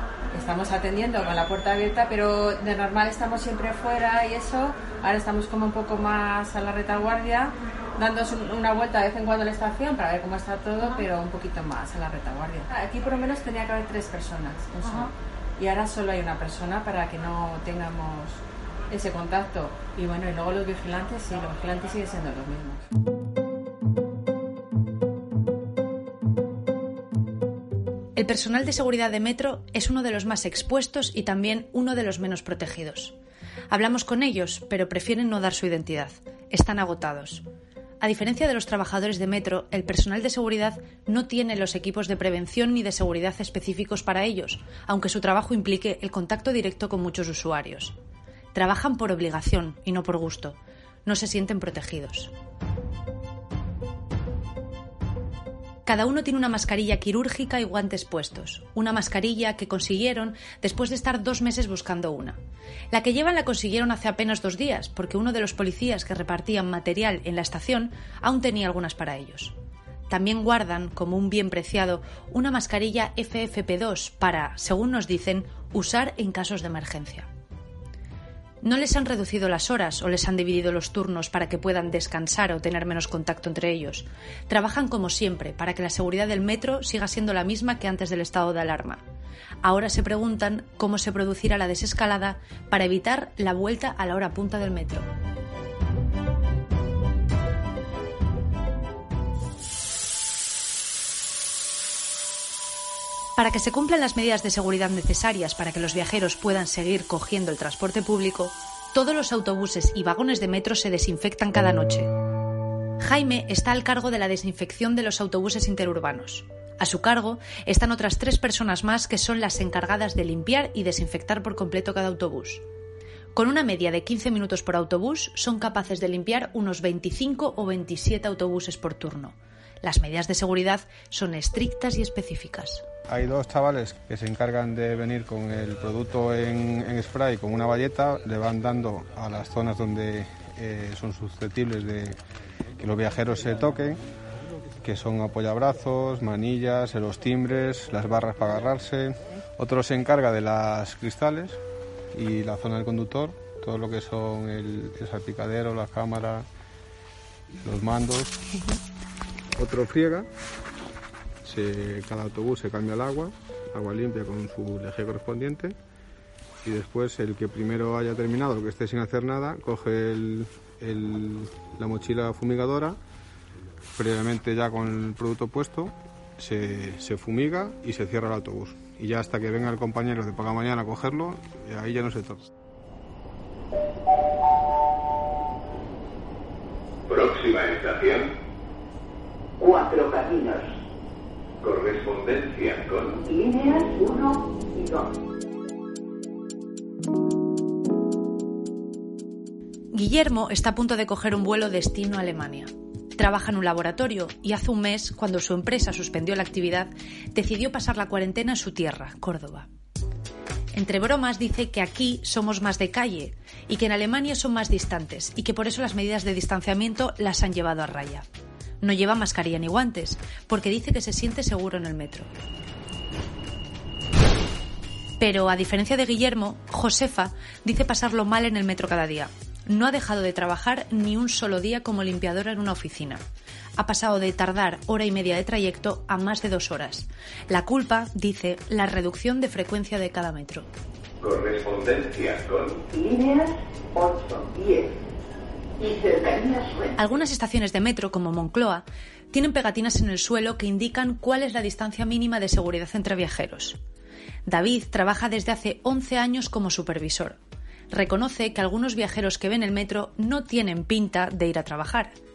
Estamos atendiendo con la puerta abierta, pero de normal estamos siempre fuera y eso. Ahora estamos como un poco más a la retaguardia dándose una vuelta de vez en cuando a la estación para ver cómo está todo, pero un poquito más en la retaguardia. Aquí por lo menos tenía que haber tres personas. eso. Y ahora solo hay una persona para que no tengamos ese contacto. Y bueno, y luego los vigilantes, sí, los vigilantes siguen siendo los mismos. El personal de seguridad de metro es uno de los más expuestos y también uno de los menos protegidos. Hablamos con ellos, pero prefieren no dar su identidad. Están agotados. A diferencia de los trabajadores de metro, el personal de seguridad no tiene los equipos de prevención ni de seguridad específicos para ellos, aunque su trabajo implique el contacto directo con muchos usuarios. Trabajan por obligación y no por gusto. No se sienten protegidos. Cada uno tiene una mascarilla quirúrgica y guantes puestos. Una mascarilla que consiguieron después de estar dos meses buscando una. La que llevan la consiguieron hace apenas dos días, porque uno de los policías que repartían material en la estación aún tenía algunas para ellos. También guardan, como un bien preciado, una mascarilla FFP2 para, según nos dicen, usar en casos de emergencia. No les han reducido las horas o les han dividido los turnos para que puedan descansar o tener menos contacto entre ellos. Trabajan como siempre para que la seguridad del metro siga siendo la misma que antes del estado de alarma. Ahora se preguntan cómo se producirá la desescalada para evitar la vuelta a la hora punta del metro. Para que se cumplan las medidas de seguridad necesarias para que los viajeros puedan seguir cogiendo el transporte público, todos los autobuses y vagones de metro se desinfectan cada noche. Jaime está al cargo de la desinfección de los autobuses interurbanos. A su cargo están otras tres personas más que son las encargadas de limpiar y desinfectar por completo cada autobús. Con una media de 15 minutos por autobús, son capaces de limpiar unos 25 o 27 autobuses por turno. Las medidas de seguridad son estrictas y específicas. Hay dos chavales que se encargan de venir con el producto en, spray, con una valleta, le van dando a las zonas donde eh, son susceptibles de que los viajeros se toquen, que son apoyabrazos, manillas, los timbres, las barras para agarrarse. Otro se encarga de las cristales y la zona del conductor, todo lo que son el, el salpicadero, la cámara, los mandos. Otro friega se- cada autobús se cambia el agua, agua limpia con su leje correspondiente. Y después el que primero haya terminado, el que esté sin hacer nada, coge el- el- la mochila fumigadora, previamente ya con el producto puesto, se, se fumiga y se cierra el autobús. Y ya hasta que venga el compañero de paga mañana a cogerlo, ahí ya no se toca. Próxima estación, Cuatro caminos. Correspondencia con Líneas 1 y 2. Guillermo está a punto de coger un vuelo destino a Alemania. Trabaja en un laboratorio y hace un mes, cuando su empresa suspendió la actividad, decidió pasar la cuarentena en su tierra, Córdoba. Entre bromas dice que aquí somos más de calle y que en Alemania son más distantes y que por eso las medidas de distanciamiento las han llevado a raya. No lleva mascarilla ni guantes porque dice que se siente seguro en el metro. Pero, a diferencia de Guillermo, Josefa dice pasarlo mal en el metro cada día. No ha dejado de trabajar ni un solo día como limpiadora en una oficina. Ha pasado de tardar hora y media de trayecto a más de dos horas. La culpa, dice, la reducción de frecuencia de cada metro. correspondencia con Líneas 8, 10. Algunas estaciones de metro, como Moncloa, tienen pegatinas en el suelo que indican cuál es la distancia mínima de seguridad entre viajeros. David trabaja desde hace 11 años como supervisor. Reconoce que algunos viajeros que ven el metro no tienen pinta de ir a trabajar.